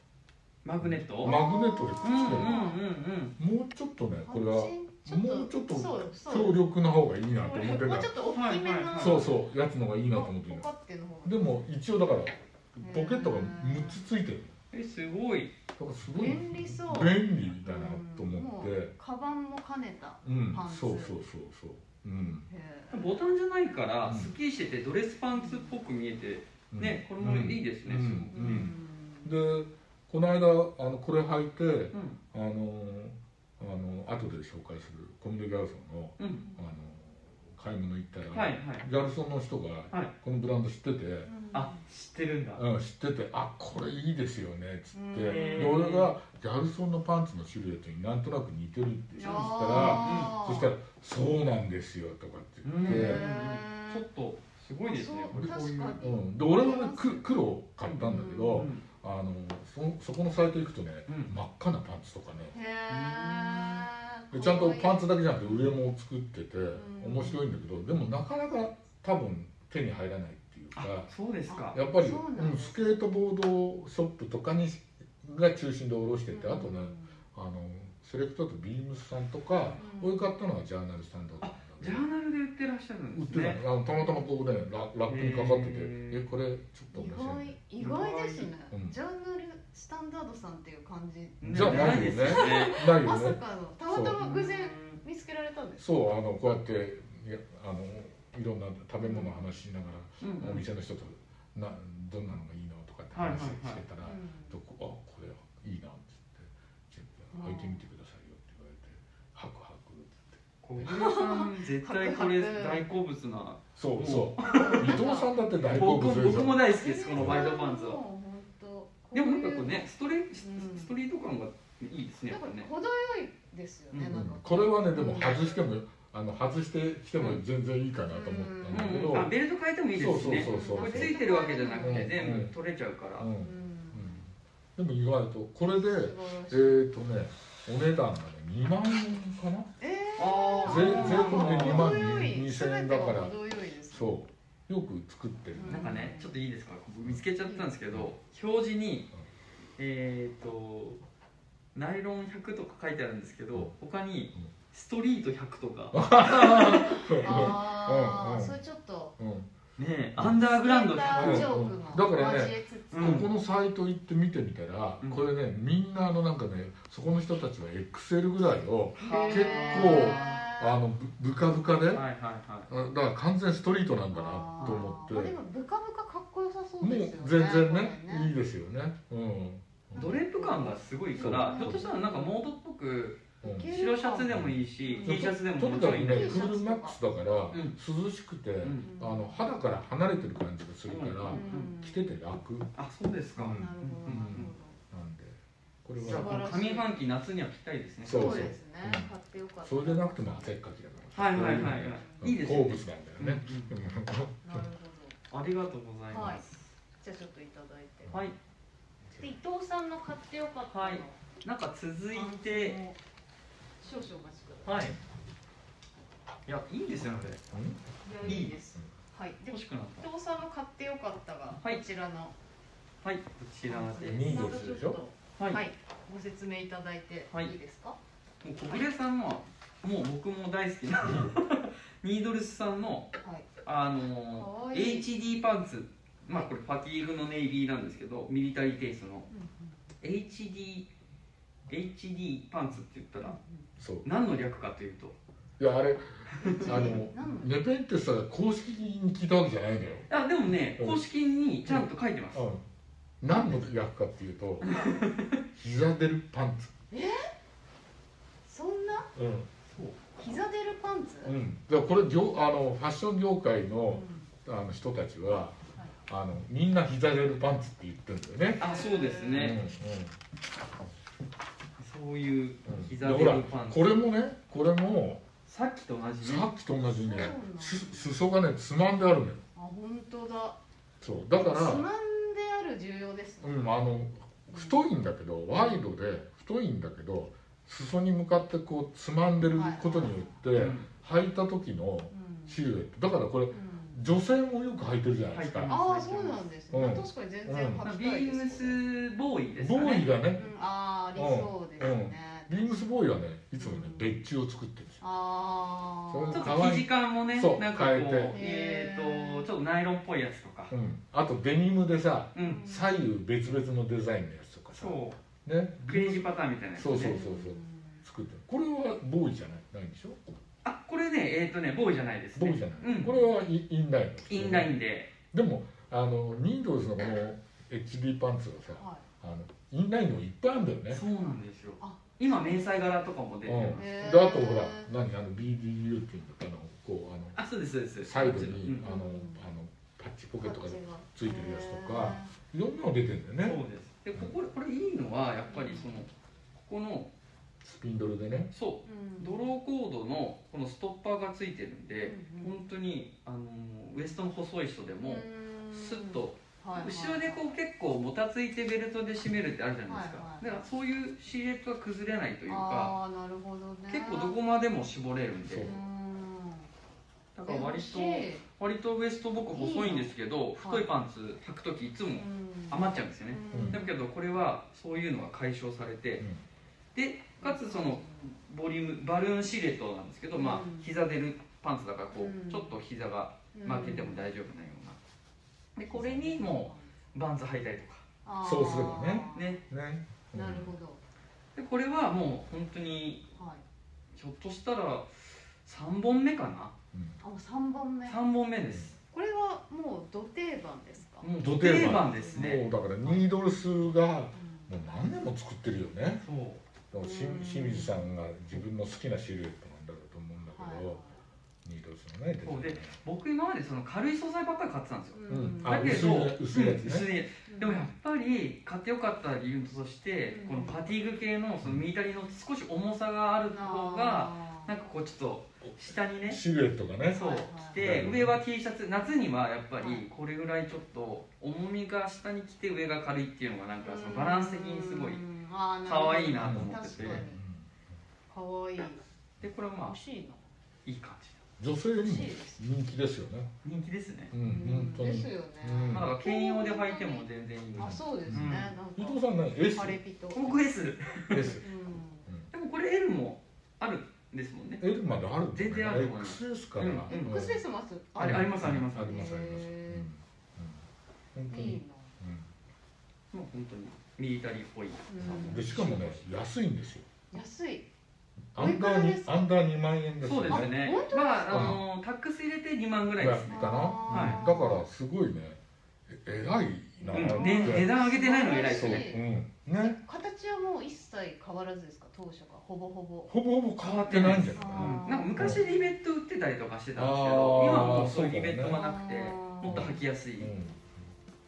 マグネット、マグネットでくっつけうるんうんうんもうちょっとねこれは安心もうちょっとそうそう強力な方がいいなと思ってもたうちょっと大きめはいなはいそうそうやつの方がいいなと思ってポたカっての方がでも一応だからポケットがへー6つついてるうんえすごいだからすごい便利そう便利だなと思っうんもてうカバンも兼ねたうんパンツそうそうそうそううんへえボタンじゃないからうんスッキリしててドレスパンツっぽく見えてねこれもいいですねうんすううんんでこの間あのこれ履いてうんあのあの後で紹介するコンビニギャルソンのうんあの買い物行ったら、はいはいギャルソンの人がはいこのブランド知ってて、あ知ってるんだうん、知ってて「あこれいいですよね」っつってうんで俺がギャルソンのパンツのシルエットになんとなく似てるって言ったらあーそしたら「そうなんですよ」とかってう言んって、へちょっとすごいですねそう俺こういう確かうにん、で俺はねく黒を買ったんだけど、うんあのそそこのサイト行くとね、うん真っ赤なパンツとかねへえでちゃんとパンツツだけじゃなくて上も作っててん面白いんだけどでもなかなか多分手に入らないっていうかあそうですかやっぱりそうなんだうんスケートボードショップとかにが中心で卸しててあとねあのセレクトだとビームスさんとかうこんれ買ったのはジャーナルさんだったんだジャーナルで売ってらっしゃるん売っですてないねあのたまたまこうねララップにかかっててへーえこれちょっと意面白外意いね外ですねうんジャーナルスタンダードさんっていう感じねじゃあないよねですよねないよまさねかのたまたま偶然うん見つけられたんですそうあのこうやっていやあのいろんな食べ物の話しながらうんお店の人となどんなのがいいのとかって話してたら、うんどこあこれいいなって言って全部履いてみてくださいよって言われて「はくはく」って小暮さん絶対これ大好物な言ってそうそう伊藤さんだって大好僕物もです僕もよ大好きですこのワイドパンツはもう本当でもなんかこうねストレうスんストリート感がいいですねなんやっかぱね程よいですよね、うんなんかこれはねでも外してもあの外してきても全然いいかなと思ったんだけうど、んあベルト変えてもいいですしねそうそうそうこれついてるわけじゃなくてうん全部取れちゃうからうんううんん、でも意外とこれで素晴らえしいっ、ー、とねお値段がね2万円かなえーあー税税込みで2万程よい2000円だか全てがら程よいですそうよく作ってる、なんかねちょっといいですか僕見つけちゃったんですけど表示にえっとナイロン100とか書いてあるんですけど他にうんストリート100とかああ、うんうんそれちょっとうんねえアンダーグラウンドジ100ョークもだからね交えつつうんここのサイト行って見てみたら、うんこれねみんなあのなんかねそこの人たちはエクセルぐらいを結構あへーのぶぶかぶかで、はいはいはいあだから完全ストリートなんだなと思ってあーでもブカブカかっこよさそうもうですよね全然ねこれいいですよねうんドレープ感がすごいからひょっとしたらなんかモードっぽくうんいけ白シャツでもいいしうん T シャツでもともちにかろくんいいねんだクけど、ールマックスだから、ん涼しくて、うんあの肌から離れてる感じがするから、うん着てて楽あそうですか、なうんるほどなるほどなんでこれじゃあはこの上半期夏にはぴったりですねそうそそううですねうん。買ってよかった。それでなくても汗っかきだかはらいはいはいはいうんいいですよ好ね物なんだよね、うんうんなるほど。うんありがとうございますじゃあちょっといただいて。はい、で伊藤さんの買ってよかったの。はいなんか続いて。少々お待ちくだはいいやいいんですよねこれさい。いいです。はい。で伊欲しくなった藤さんの買ってよかったがこはいちらの。はいこちらでいいちょっですでしょとはい、はい。ご説明いただいてはいいいですか。もう小暮さんはもう僕も大好きなニードルスさんのはい。あのかわいい HD パンツまあこれパティールのネイビーなんですけどミリタリーテイストのうんうん HD HD パンツって言ったらそう何の略かというといやあれあの何のネペンってさ公式に聞いたんじゃないのよ、あでもねうん公式にちゃんと書いてます、うん、何の略かっていうと膝出るパンツそんなうん、膝出るパンツ。ううんん、だからこれ業あのファッション業界はのあの人たちはあのみんな膝出るパンツって言ってるんだよねあそうですね、そういううんうんうん、膝で出ほらるパンツこれもねこれもさっきと同じねさっきと同じねそすうなんだ裾がねつまんであるのよあ本当だ。そうだかつまんでら、ある重要ですうね。ん、あの太いんだけどワイドで太いんだけど裾に向かってこうつまんでることによって、うん履いた時のうんシルエットだからこれうん女性もよく履いてるじゃないですか、履いてまああそうなんですね、うん確かに全然まあ履きビたいーでムす、うん、スボーイですボかねーイがねああありそうですね、うんビームスボーイはねいつもねうん別注を作ってるんですよあそれちょあっと生地感もねそうなんかこう変えてえへーーとちょっとナイロンっぽいやつとかうん、あとデニムでさうん左右別々のデザインのやつとかさそねうクレイジーパターンみたいなやつねそうそうそうそう作ってるこれはボーイじゃないないんでしょあこれねえっとねボーイじゃないですボーイねじゃない、うんこれはイインラインのインラインででもあのニードルズのこの HD パンツはさはいあのインラインのもいっぱいあるんだよねそうなんですよあ今迷彩柄とかも出てうまん、すでへーあとほら何あの BDU っていうんだっけあのこうあのあそうですそうですサイドうにんあのあのパッチポケットがついてるやつとかへいろんなの出てんだよねそうですでこここれいいのはやっぱりそのここのスピンドルでねそーうドローコードのこのストッパーがついてるんでうんうん本当にあのウエストの細い人でもうんスッとはいはい後ろでこう結構もたついてベルトで締めるってあるじゃないですか、はいはいだからそういうシルエットが崩れないというかああなるほどね結構どこまでも絞れるんそうでうんだから割とえ割とウエスト僕細いんですけどい太いパンツ履く時いつも欲しいうん余っちゃうんですよね、うんだけどこれはそういうのが解消されてでかつそのボリュームバルーンシルエットなんですけどまあうん膝出るパンツだからこうんうちょっと膝が負けても大丈夫なようなでこれにもうバンズ履いたりとかあーそうすればねねねなるほどでこれはもう本当にはいひょっとしたら3本目かなうんあ3番目3本目ですこれはもうど定番ですか、もうどど定番定番ですねもうだからニードルスがうんもう何年も作ってるよねそうだからしうん清水さんが自分の好きなシルエットなんだろうと思うんだはいけど、ニードルスのねそうデでザイン僕今までその軽い素材ばっかり買ってたんですようんだあけど薄いやうん薄いやつね薄いでもやっぱり買ってよかった理由としてうんこのパティーグ系のそのミリタリーの少し重さがある方がなんかこうちょっと下にねシルエットがねそうはいはい着てうん上は T シャツ夏にはやっぱはいりこれぐらいちょっと重みが下に来て上が軽いっていうのがなんかそのバランス的にすごい可可愛いなと思っててうんかわいいでこれはま欲しいのあいい感じ女性に欲もしいです人気ですよね人気ですねうん本当ですによね、うんまあだから兼用で履いても全然いいあそうですね、うんなん伊藤かさん何 S? パレピと、うん、僕 S ですうんでもこれ L もあるですもんねエルマであるんだね全然あると思います XS から、うんうんうん XS もあすありありますありますありますありますへうんうん本当いいになもう本当にミリタリーっぽい、ううんんでしかもね安いんですよ安いアンダおいくらでーにすかアンダー2万円ですそうですねねあ本当ですかまああのタックス入れて2万ぐらいですねかな、はいだからすごいねえ偉いなって、うん、ね値段上げてないの偉いですそう、うねん、ね形はもう一切変わらずですか当初からほぼほぼほぼほぼ変わってないんじゃないかそうななんか昔リベット売ってたりとかしてたんですけどあー今はもうそういうリベットがなくてあーもっと履きやすい、